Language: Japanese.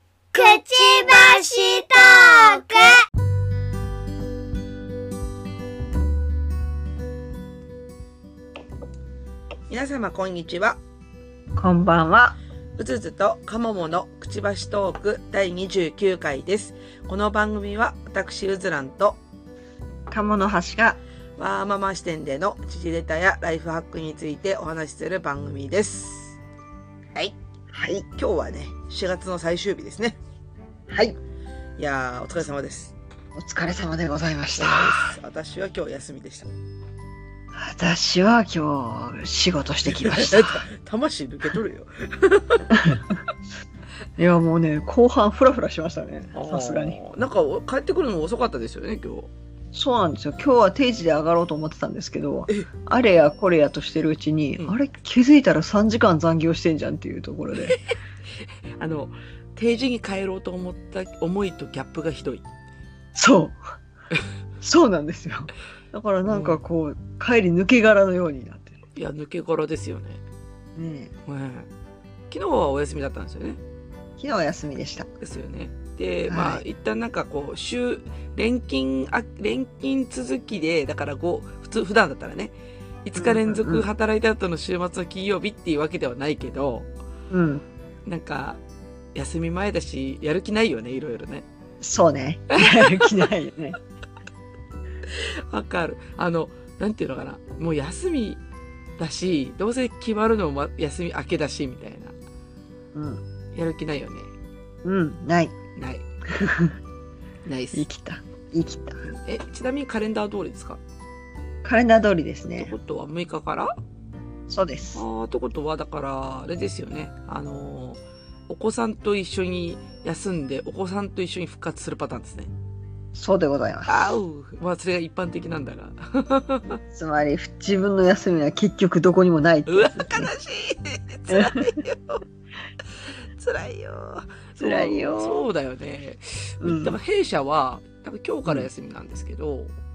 くちばしトーク皆様こんにちは。こんばんは。うずずとかもものくちばしトーク第29回です。この番組は私うずらんと鴨の橋が、わーママ視点での時事ネタやライフハックについてお話しする番組です。はい。はい。今日はね、4月の最終日ですね。はい。いやー、お疲れ様です。お疲れ様でございました。私は今日休みでした。私は今日仕事してきました。魂抜け取るよ。いや、もうね、後半フラフラしましたね。さすがに。なんか帰ってくるのも遅かったですよね、今日。そうなんですよ。今日は定時で上がろうと思ってたんですけどえ、あれやこれやとしてるうちに、うんあれ気づいたら3時間残業してんじゃんっていうところで。あの、定時に帰ろうと思った思いとギャップがひどい。そう。そうなんですよ。だからなんかこう、帰り抜け殻のようになってる。いや、抜け殻ですよね。ねえうん昨日はお休みだったんですよね。昨日は休みでした。ですよね。で、はいまあ、一旦なんかこう、週、連勤、あ連勤続きで、だからこう、普通、普段だったらね、5日連続働いた後の週末の金曜日っていうわけではないけど、うん。なんか、休み前だし、やる気ないよね、いろいろね。そうね。やる気ないよね。わかる。あの、なんていうのかな。もう休みだし、どうせ決まるのもま休み明けだし、みたいな。うん。やる気ないよね。うん、ない。ない。ないっす言い。切った。言い切った。え、ちなみにカレンダー通りですか？カレンダー通りですねってこ。とは6日から？そうです。ああ、ってことは、だから、あれですよね。あのーお子さんと一緒に休んで、お子さんと一緒に復活するパターンですね。そうでございます。あう。まあ、それが一般的なんだが。つまり、自分の休みは結局どこにもないってうわ、悲しい。辛いよ。辛いよ。辛いよそうだよね。うんだから弊社は、だから今日から休みなんですけど、